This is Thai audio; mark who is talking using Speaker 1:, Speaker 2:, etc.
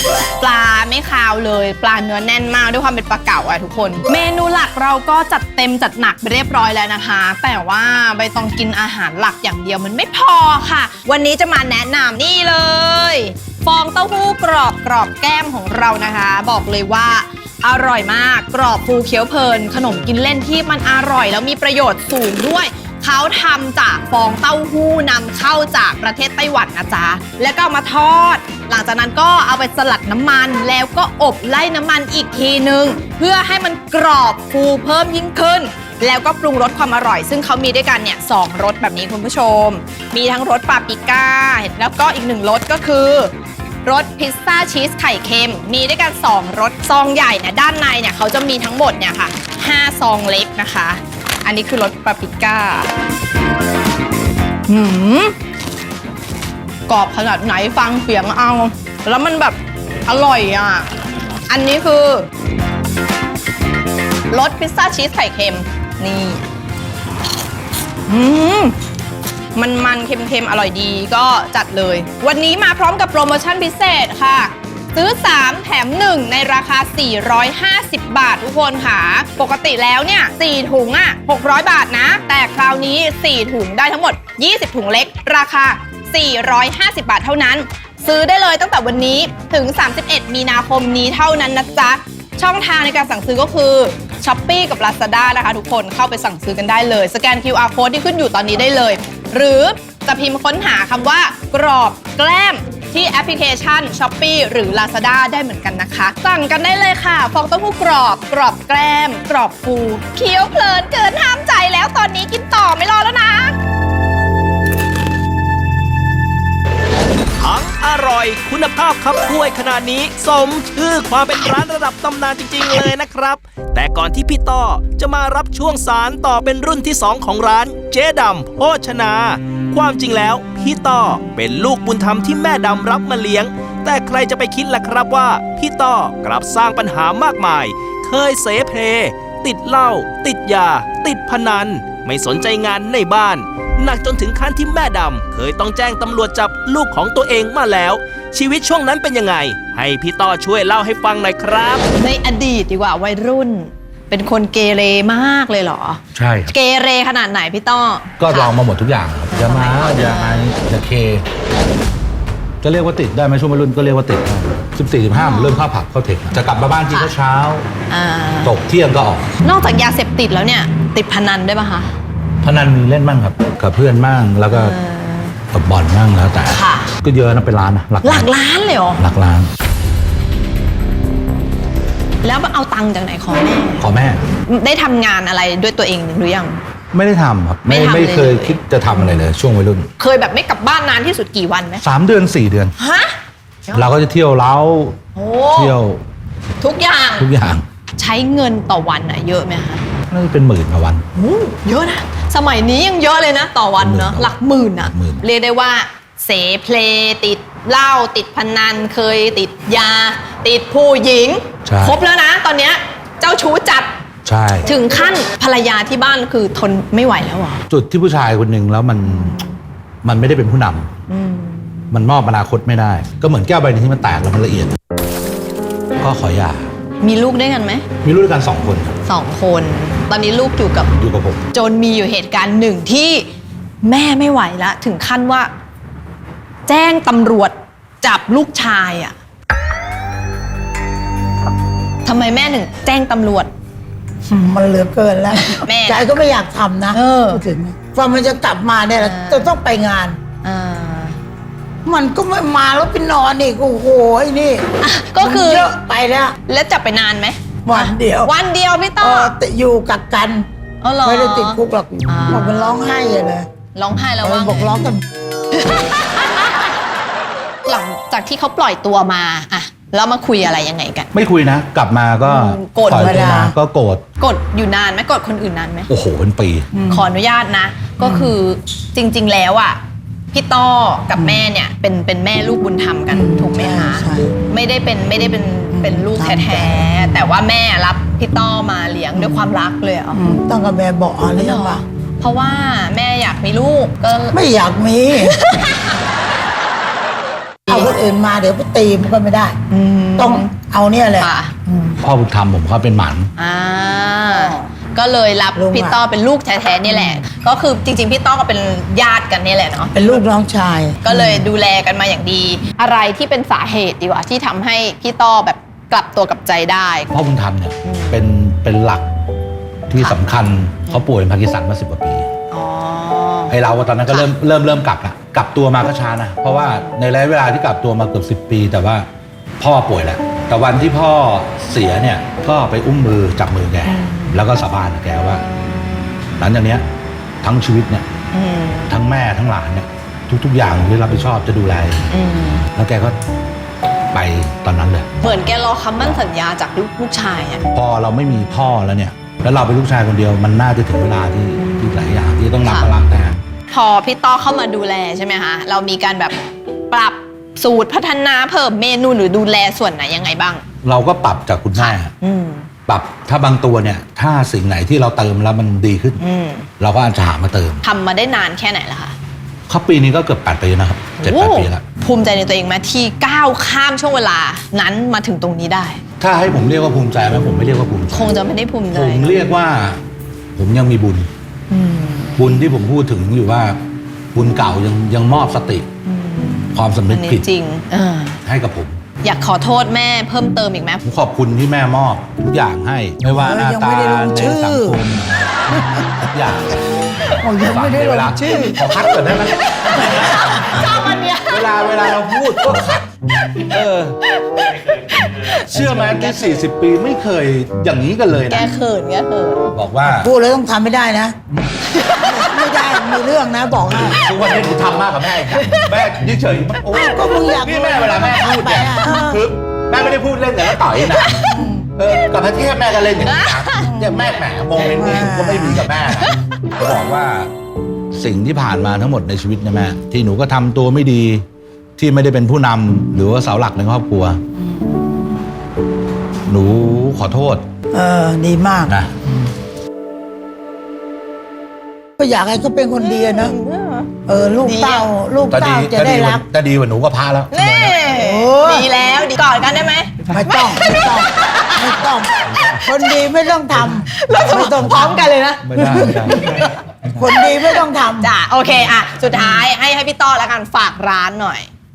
Speaker 1: ปลาไม่คาวเลย ปลาเนื้อแน่นมากด้วยความเป็นปลาเก๋าอะทุกคน เมนูหลักเราก็จัดเต็มจัดหนักไปเรียบร้อยแล้วนะคะ แต่ว่าใบตองกินอาหารหลักอย่างเดียวมันไม่พอค่ะ วันนี้จะมาแนะนำนี่เลย ฟองเต้าหู้กรอบกรอบแก้มของเรานะคะ บอกเลยว่า อร่อยมาก กรอบฟูเคี้ยวเพลิน ขนมกินเล่นที่มันอร่อย แล้วมีประโยชน์สูงด้วย เขาทำจากฟองเต้าหู้นำเข้าจากประเทศไต้หวันนะจ๊ะ แล้วก็เอามาทอด หลังจากนั้นก็เอาไปสลัดน้ำมัน แล้วก็อบไล่น้ำมันอีกทีนึง เพื่อให้มันกรอบฟูเพิ่มยิ่งขึ้น แล้วก็ปรุงรสความอร่อย ซึ่งเขามีด้วยกันเนี่ยสองรสแบบนี้คุณผู้ชม มีทั้งรสปาปริก้า แล้วก็อีกหนึ่งรสก็คือ รสพิซซ่าชีสไข่เค็ม มีด้วยกัน2รสซองใหญ่เนี่ยด้านในเนี่ยเขาจะมีทั้งหมดเนี่ยค่ะ 5 ซองเล็กนะคะ อันนี้คือรสปาปริก้าหืมกรอบขนาดไหนฟังเสียงเอา แล้วมันแบบอร่อยอะ อันนี้คือรสพิซซ่าชีสไข่เค็ม นี่ อืม มันมันเค็มๆ อร่อยดีก็จัดเลย วันนี้มาพร้อมกับโปรโมชั่นพิเศษค่ะ ซื้อ 3 แถม 1 ในราคา 450 บาททุกคนค่ะ ปกติแล้วเนี่ย 4 ถุงอะ 600 บาทนะ แต่คราวนี้ 4 ถุงได้ทั้งหมด 20 ถุงเล็ก ราคา 450 บาทเท่านั้น ซื้อได้เลยตั้งแต่วันนี้ถึง 31 มีนาคมนี้เท่านั้นนะจ๊ะช่องทางในการสั่งซื้อก็คือ s h อ p e e กับ Lazada นะคะทุกคนเข้าไปสั่งซื้อกันได้เลย สแกน QR code ที่ขึ้นอยู่ตอนนี้ได้เลย หรือจะพิมพ์ค้นหาคำว่ากรอบแกล้มที่แอปพลิเคชัน s h อ p e e หรือ Lazada ได้เหมือนกันนะคะ สั่งกันได้เลยค่ะ ฟองเต้าหู้กรอบ กรอบแกล้ม กรอบฟูเคี้ยวเพลินเกินห้ามใจแล้วตอนนี้กินต่อไม่รอแล้วนะ
Speaker 2: ทั้งอร่อยคุณภาพครับถ้วยขนาดนี้ สมชื่อความเป็นร้านระดับตำนานจริง ๆ เลยนะครับ แต่ก่อนที่พี่ต้อจะมารับช่วงสารต่อเป็นรุ่นที่ 2 ของร้าน เจ๊ดำโภชนา ความจริงแล้วพี่ต้อเป็นลูกบุญธรรมที่แม่ดำรับมาเลี้ยง แต่ใครจะไปคิดล่ะครับว่า พี่ต้อกลับสร้างปัญหามากมาย เคยเสเพ ติดเหล้าติดยา ติดพนัน ไม่สนใจงานในบ้าน หนักจนถึงขั้นที่แม่ดำเคยต้องแจ้งตำรวจจับลูกของตัวเองมาแล้ว ชีวิตช่วงนั้นเป็นยังไง ให้พี่ต้อช่วยเล่าให้ฟังหน่อยครับ
Speaker 1: ในอดีตดีกว่าวัยรุ่น เป็นคนเกเรมากเลยเหรอ
Speaker 3: ใช่ครับ
Speaker 1: เกเรขนาดไหนพี่ต้อ
Speaker 3: ก็ลองมาหมดทุกอย่างครับยามา
Speaker 1: สมัยก่อน
Speaker 3: ยาไอยาเค จะเรียกว่าติดได้ไหมช่วงวัยรุ่นก็เรียกว่าติดสิบสี่สิบห้าเริ่มเข้าผับเข้าเทคจะกลับมาบ้านกินข้าวเช้า
Speaker 1: อ่า
Speaker 3: ตกเที่ยงก็ออก
Speaker 1: นอกจากยาเสพติดแล้วเนี่ย ติดพนันด้วยป่ะคะ
Speaker 3: พนันมีเล่นบ้างครับ กับเพื่อนบ้างแล้วก็
Speaker 1: เออ
Speaker 3: กับบอลบ้างแล้วแต่
Speaker 1: ค่ะ
Speaker 3: ก็เยอะนะเป็นล้านนะหลัก
Speaker 1: หลักล้านเลยเหรอ
Speaker 3: หลักล้าน
Speaker 1: แล้วเอาตังค์จากไหนของแม่
Speaker 3: ขอแม่
Speaker 1: ได้ทำงานอะไรด้วยตัวเองหรือยัง
Speaker 3: ไม่ได้ทำครับไม่
Speaker 1: ไม่ทำ
Speaker 3: ไม่เคย
Speaker 1: เลย
Speaker 3: คิดจะทำอะไรเลยช่วงวัยรุ่น
Speaker 1: เคยแบบไม่กลับบ้านนานที่สุดกี่วันไหม
Speaker 3: สามเดือนสี่เดือน
Speaker 1: ฮะ
Speaker 3: เราก็จะเที่ยวเล้า
Speaker 1: โอ้
Speaker 3: เที่ยว
Speaker 1: ทุกอย่าง
Speaker 3: ทุกอย่าง
Speaker 1: ใช้เงินต่อวันอะเยอะไหมคะ
Speaker 3: น่าจะเป็นหมื่นต่อวัน
Speaker 1: โอ้เยอะนะ สมัยนี้ยังเยอะเลยนะ ต่อวันเนอะ
Speaker 3: หมื่น
Speaker 1: หลักหมื่นอะ
Speaker 3: หมื่น
Speaker 1: เรียกได้ว่า เสเพลติด เหล้าติดพนันเคยติดยา ติดผู้หญิง
Speaker 3: ใช่
Speaker 1: ครบแล้วนะ ตอนเนี้ยเจ้าชู้จัด
Speaker 3: ใช่
Speaker 1: ถึงขั้นภรรยาที่บ้านคือทนไม่ไหวแล้วเหรอ
Speaker 3: จุดที่ผู้ชายคนหนึ่งแล้วมันมันไม่ได้เป็นผู้นำ
Speaker 1: อืม
Speaker 3: มันมอบอนาคตไม่ได้ ก็เหมือนแก้วใบนี้ที่มันแตกแล้วมันละเอียด ก็ขอหย่า
Speaker 1: มีลูกด้วยกันไหม
Speaker 3: มีลูกด้วยกันสองคนครับ
Speaker 1: สองคน ตอนนี้ลูกอยู่กับ
Speaker 3: อยู่กับผม
Speaker 1: จนมีอยู่เหตุการณ์หนึ่งที่แม่ไม่ไหวแล้วถึงขั้นว่า แจ้งตำรวจจับลูกชายอะทำไมแม่ถึงแจ้งตำรวจ
Speaker 4: มันเหลือเกินแล้ว
Speaker 1: แม่
Speaker 4: ใจก็ไม่อยากทำนะ
Speaker 1: เออ
Speaker 4: พูดถึงว่ามันจะกลับมาเนี่ย
Speaker 1: เออ
Speaker 4: จะต้องไปงาน
Speaker 1: อ่า
Speaker 4: มันก็ไม่มาแล้วไปนอนอีกโอ้โหไอ้นี่
Speaker 1: อะก็คือ
Speaker 4: มันเยอะไปแล้ว
Speaker 1: แล้วจับไปนานไหม
Speaker 4: วันเดียว
Speaker 1: วันเดียวพี่
Speaker 4: เอ
Speaker 1: ต้อ
Speaker 4: อติดอยู่กักกัน
Speaker 1: เออเหรอ
Speaker 4: ไม่ได้ติดคุกหรอก
Speaker 1: อ่า
Speaker 4: บอกมันร้องไห้เลย
Speaker 1: ร้องไห้แล้ว
Speaker 4: มั
Speaker 1: ว่าน
Speaker 4: บอกร้องกัน
Speaker 1: หลังจากที่เขาปล่อยตัวมาอะแล้วมาคุยอะไรยังไงกัน
Speaker 3: ไม่คุยนะ กลับมาก็
Speaker 1: อืมโกรธ
Speaker 3: ปล่อยตัว
Speaker 4: ธรรมดา
Speaker 3: มาก็โกรธ
Speaker 1: กดอยู่นานไหมกดคนอื่นนานไหม
Speaker 3: โอ้โหเป็นปี
Speaker 1: ขออนุญาตนะ ก็คือจริง ๆ แล้วอะพี่ต้อกับแม่เนี่ยเป็นเป็นแม่ลูกบุญธรรมกันถูกไหมคะ
Speaker 4: ใช่
Speaker 1: ไม่ได้เป็นไม่ได้เป็นเป็นลูก
Speaker 4: ตามใจ
Speaker 1: แท้ๆแต่ว่าแม่รับพี่ต้อมาเลี้ยงด้วยความรักเลยเหรอ
Speaker 4: อืมต้องกับแม่บอกอะไรยังวะ
Speaker 1: เพราะว่าแม่อยากมีลูกก็
Speaker 4: ไม่อยากมีเอา คนอื่นมาเดี๋ยวไปตีมันก็ไม่ได้
Speaker 1: ม
Speaker 4: ต้องเอาเนี่ยแหละ
Speaker 1: ค่ะ
Speaker 4: อืม
Speaker 3: พ่อบุญธรรมผมเขาเป็นหมัน
Speaker 1: อ่าก็เลยรับ
Speaker 4: ลูก
Speaker 1: พี่
Speaker 4: หลาน
Speaker 1: ต้อเป็นลูกแท้ๆนี่แหละ ก็คือจริงๆพี่ต้อก็เป็นญาติกันนี่แหละเนาะ
Speaker 4: เป็นลูกน้องชาย
Speaker 1: ก็เลยดูแลกันมาอย่างดี อะไรที่เป็นสาเหตุดีกว่าที่ทำให้พี่ต้อแบบกลับตัวกลับใจได้
Speaker 3: พ่อบุญธรรมเนี่ย
Speaker 1: อืม
Speaker 3: เป็นเป็นหลักที่สำคัญเขาป่วยเป็นพาร์กินสันมาสิบกว่าปี
Speaker 1: อ๋อ
Speaker 3: ไอเราอะตอนนั้นก็เริ่มเริ่มเริ่มกลับละกลับตัวมาก็ช้านะเพราะว่าในระยะเวลาที่กลับตัวมาเกือบสิบปี แต่ว่าพ่อป่วยแล้วแต่วันที่พ่อเสียเนี่ยก็ไปอุ้มมือจับมือแกแล้วก็สาบานกับแกว่า หลังจากเนี้ยทั้งชีวิตเนี่ย
Speaker 1: อืม
Speaker 3: ทั้งแม่ทั้งหลานเนี่ยทุก ๆ อย่างที่รับผิดชอบจะดูแล
Speaker 1: อืม
Speaker 3: แล้วแกก็ไปตอนนั้นเลย
Speaker 1: เหมือนแกรอคำมั่นสัญญาจากลูกลูกชายอะ
Speaker 3: พอเราไม่มีพ่อแล้วเนี่ย แล้วเราเป็นลูกชายคนเดียว มันน่าจะถึงเวลาที่ที่หลายอย่างที่ต้องรับ
Speaker 1: ค่ะ
Speaker 3: ภาระแทน
Speaker 1: พอพี่ต้อเข้ามาดูแลใช่ไหมคะเรามีการแบบปรับสูตรพัฒนาเพิ่มเมนูหรือดูแลส่วนไหนยังไงบ้าง
Speaker 3: เราก็ปรับจากคุณแม่
Speaker 1: อืม
Speaker 3: ปรับถ้าบางตัวเนี่ย ถ้าสิ่งไหนที่เราเติมแล้วมันดีขึ้น
Speaker 1: อืม
Speaker 3: เราก็อาจจะหามาเติม
Speaker 1: ทำมาได้นานแค่ไหนละคะ
Speaker 3: เขาปีนี้ก็เกือบแปดปีนะครับเจ็ดแปด
Speaker 1: โอ้
Speaker 3: ปีแล้ว
Speaker 1: ภูมิใจในตัวเองไหมที่ก้าวข้ามช่วงเวลานั้นมาถึงตรงนี้ได้
Speaker 3: ถ้าให้ผมเรียกว่าภูมิใจไหมผมไม่เรียกว่าภูมิใจ
Speaker 1: คงจะไม่ได้ภูมิใจ
Speaker 3: ผมเรียกว่า ผมยังมีบุญ
Speaker 1: อืม
Speaker 3: บุญที่ผมพูดถึงอยู่ว่า บุญเก่ายังยังมอบสติ
Speaker 1: อืม
Speaker 3: ความสำ
Speaker 1: อั
Speaker 3: เร็จ
Speaker 1: นนี้
Speaker 3: ผิด
Speaker 1: จริงเออ
Speaker 3: ให้กับผม
Speaker 1: อยากขอโทษแม่เพิ่มเติมอีกไหม
Speaker 3: ผมขอบคุณที่แม่มอบทุกอย่างให้ ไม่ว่า
Speaker 4: เออ
Speaker 3: หน้า
Speaker 4: ยัง
Speaker 3: ตา
Speaker 4: ไม่ได้ลง
Speaker 3: ใน
Speaker 4: ชื่อ
Speaker 3: สังคมทุกอย่าง
Speaker 4: โอ้ยังไม่ได้ลงชื่อ
Speaker 3: ขอคัดก่อนได้ไหมชอบอันเนี้ยเวลาเวลาเราพูดก็ขัดเออ เชื่อไหมที่ 40 ปีไม่เคยอย่างนี้กันเลย
Speaker 1: แก
Speaker 3: นะ
Speaker 1: เขินแกเขิน
Speaker 3: บอกว่า
Speaker 4: พูดแล้วต้องทำไม่ได้นะ ไม่ได้มีเรื่องนะบอกให้
Speaker 3: ทุกวันนี้หนูทำมากกับแม่อีกนะแม่ยิ่งเฉยโอ้
Speaker 4: ก็มึงอยาก
Speaker 3: นี่แม่เวลาแม่พูดเนี่ย
Speaker 4: ไปอะ
Speaker 3: คือแม่ไม่ได้พูดเล่นแต่ก็ต่อยนะเออกับพระเทพแม่ก็เล่นอย่างนี้นะเนี่ยแม่แหมโมเมนต์นี้ก็ไม่มีกับแม่นะจะบอกว่าสิ่งที่ผ่านมาทั้งหมดในชีวิตเนี่ยแม่ที่หนูก็ทำตัวไม่ดี ที่ไม่ได้เป็นผู้นำหรือว่าเสาหลักในครอบครัว หนูขอโทษ
Speaker 4: เออดีมาก
Speaker 3: นะ
Speaker 4: ก็อยากให้เขาเป็นคนดีอะนะ เออ ลูกเต้า ลูก
Speaker 3: ก็ดี
Speaker 4: เต้าจะ
Speaker 3: ก็
Speaker 4: ได้
Speaker 3: ดีกว่า
Speaker 4: รัก
Speaker 3: ก็ดีกว่าหนูกับพระแล้ว
Speaker 1: เน่
Speaker 4: โอ้
Speaker 1: ดีแล้วดีกอดกันได้ไหม
Speaker 4: ไม่ต้อง ไม่ต้อง ไม่ต้อง คนดีไม่ต้องทำไม่ต้อง
Speaker 1: พร้อมกันเลยนะ
Speaker 3: ไม่ได้ไม่ได้
Speaker 4: คนดีไม่ต้องทำ
Speaker 1: จ้ะโอเคอะสุดท้ายให้ให้พี่ต้อแล้วกันฝากร้านหน่อย